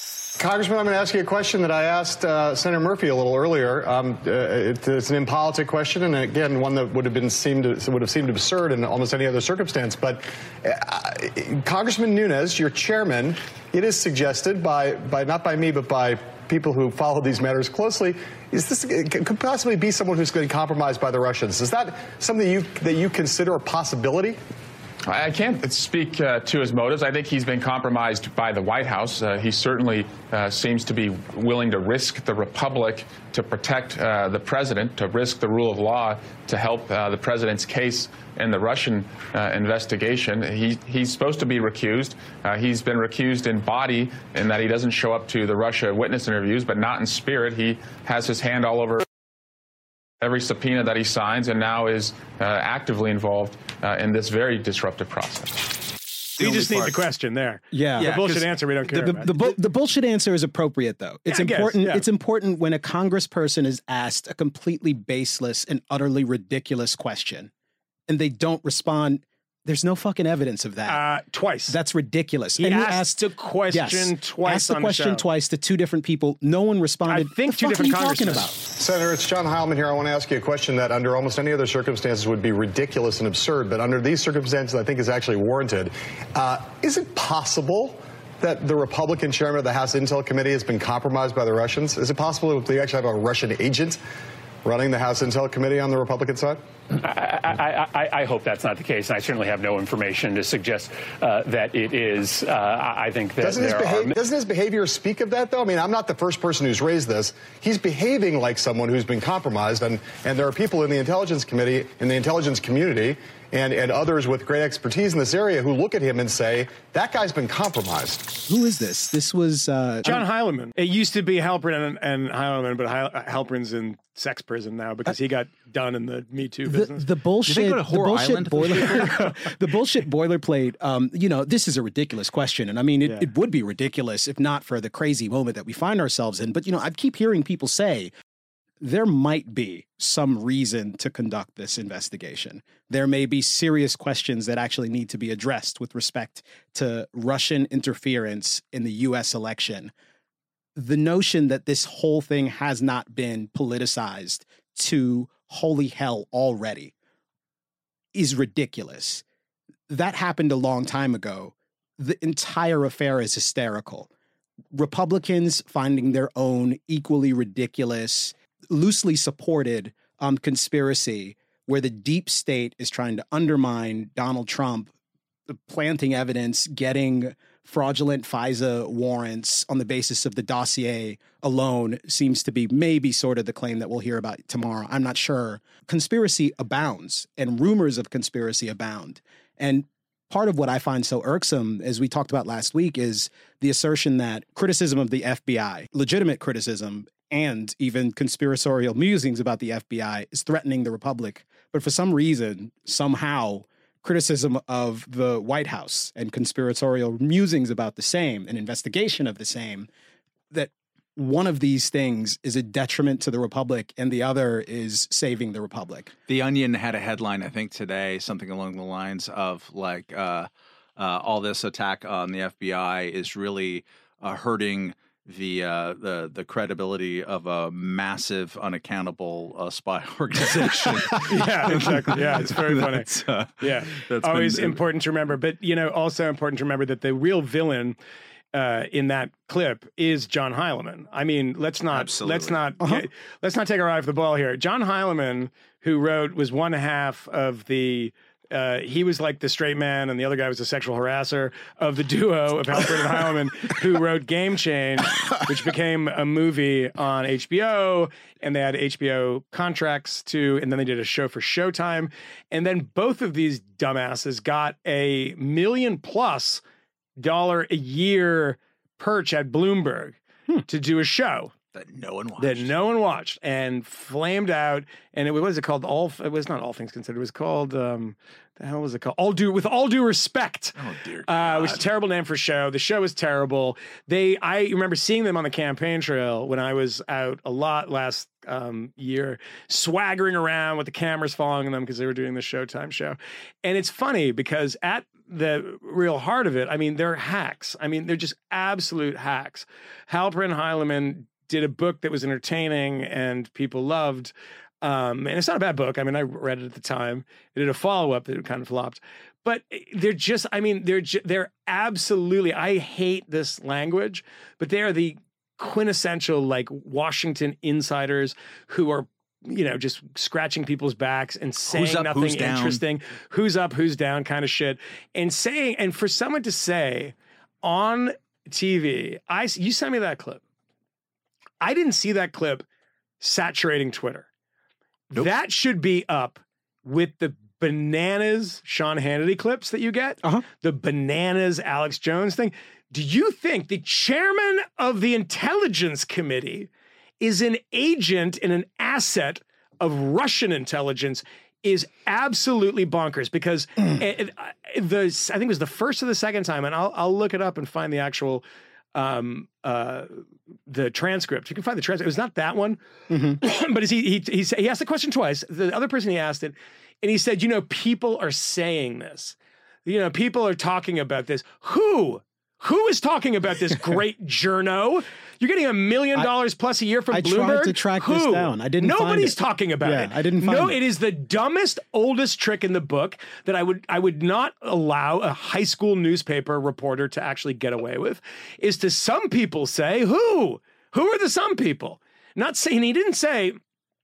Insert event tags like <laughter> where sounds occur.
Congressman, I'm going to ask you a question that I asked uh, Senator Murphy a little earlier. Um, uh, it, it's an impolitic question, and again, one that would have been seemed would have seemed absurd in almost any other circumstance. But uh, Congressman Nunes, your chairman, it is suggested by by not by me, but by people who follow these matters closely. Is this could possibly be someone who's been compromised by the Russians? Is that something you that you consider a possibility? I can't speak uh, to his motives. I think he's been compromised by the White House. Uh, he certainly uh, seems to be willing to risk the republic to protect uh, the president, to risk the rule of law to help uh, the president's case in the Russian uh, investigation. He, he's supposed to be recused. He's been recused in body in that he doesn't show up to the Russia witness interviews, but not in spirit. He has his hand all over every subpoena that he signs and now is actively involved uh, in this very disruptive process. We just need the question there. Yeah. The Yeah, bullshit 'cause answer we don't care The, about. the, bu- the bullshit answer is appropriate, though. It's Yeah, I guess, important. yeah. It's important when a congressperson is asked a completely baseless and utterly ridiculous question, and they don't respond. There's no fucking evidence of that. uh, twice. That's ridiculous. he and asked a question yes, twice asked the on question the show. twice to two different people. No one responded. I think the two fuck different are you talking congressmen. about? Senator, it's John Heilemann here. I want to ask you a question that, under almost any other circumstances, would be ridiculous and absurd, but under these circumstances, I think is actually warranted. Uh, is it possible that the Republican chairman of the House Intel Committee has been compromised by the Russians? Is it possible that they actually have a Russian agent running the House Intel Committee on the Republican side? I, I, I, I hope that's not the case, and I certainly have no information to suggest uh, that it is. Uh, I think that Doesn't his, there behavior, are. doesn't his behavior speak of that, though? I mean, I'm not the first person who's raised this. He's behaving like someone who's been compromised, and, and there are people in the intelligence committee, in the intelligence community, and, and others with great expertise in this area who look at him and say, that guy's been compromised. Who is this? This was uh, John Heilemann. It used to be Halperin and, and Heilemann, but Heil, Halperin's in sex prison now because he got done in the Me Too the, business. the bullshit, to the bullshit Island? boiler, <laughs> <laughs> the bullshit boilerplate. Um, you know, this is a ridiculous question, and I mean, it, it would be ridiculous if not for the crazy moment that we find ourselves in. But you know, I keep hearing people say there might be some reason to conduct this investigation. There may be serious questions that actually need to be addressed with respect to Russian interference in the U.S. election. The notion that this whole thing has not been politicized to holy hell already is ridiculous. That happened a long time ago. The entire affair is hysterical. Republicans finding their own equally ridiculous, loosely supported um, conspiracy where the deep state is trying to undermine Donald Trump, planting evidence, getting fraudulent FISA warrants on the basis of the dossier alone seems to be maybe sort of the claim that we'll hear about tomorrow. I'm not sure. Conspiracy abounds and rumors of conspiracy abound. And part of what I find so irksome, as we talked about last week, is the assertion that criticism of the FBI, legitimate criticism, and even conspiratorial musings about the FBI is threatening the Republic. But for some reason, somehow, criticism of the White House and conspiratorial musings about the same, an investigation of the same, that one of these things is a detriment to the republic and the other is saving the republic. The Onion had a headline, I think today, something along the lines of like, uh, uh, all this attack on the FBI is really uh, hurting the uh, the the credibility of a massive, unaccountable uh, spy <laughs> organization. yeah, exactly. Yeah, it's very funny. That's, uh, yeah, that's always been- important to remember. But you know, also important to remember that the real villain uh, in that clip is John Heilemann. I mean, let's not let's Absolutely. not get- let's not take our eye off the ball here. John Heilemann, who wrote, was one half of the. Uh, he was like the straight man, and the other guy was the sexual harasser of the duo of Halperin and Heilemann, who wrote Game Change, which became a movie on HBO, and they had HBO contracts to, and then they did a show for Showtime, and then both of these dumbasses got a million plus dollar a year perch at Bloomberg to do a show that no one watched. that no one watched and flamed out. And it was it called? All it was not all things considered. It was called um, the hell was it called? All due with all due respect. Oh dear. Uh, which is a terrible name for a show. The show was terrible. They, I remember seeing them on the campaign trail when I was out a lot last um, year, swaggering around with the cameras following them because they were doing the Showtime show. And it's funny because at the real heart of it, I mean, they're hacks. I mean, they're just absolute hacks. Halperin Heileman did a book that was entertaining and people loved. Um, and it's not a bad book. I mean, I read it at the time. It did a follow up that kind of flopped. But they're just, I mean, they're ju- they're absolutely. I hate this language, but they are the quintessential like Washington insiders who are you know just scratching people's backs and saying up, nothing who's interesting who's up who's down kind of shit and saying and for someone to say on tv i you sent me that clip i didn't see that clip saturating twitter. That should be up with the bananas sean hannity clips that you get. Uh-huh. the bananas alex jones thing. Do you think the chairman of the intelligence committee is an agent and an asset of Russian intelligence is absolutely bonkers because <clears throat> it- it- the I think it was the first or the second time, and I'll I'll look it up and find the actual um uh the transcript. You can find the transcript. It was not that one, mm-hmm. <clears throat> but is he he he he asked the question twice. The other person he asked it, and he said, you know, people are saying this. You know, people are talking about this. Who? Who is talking about this <laughs> great journo? You're getting a million dollars plus a year from I tried Bloomberg. to track Who? this down. I didn't find Nobody's talking about Yeah, it. I didn't No, it. it is the dumbest, oldest trick in the book that I would I would not allow a high school newspaper reporter to actually get away with. Is to some people say who? Who are the some people? Not saying he didn't say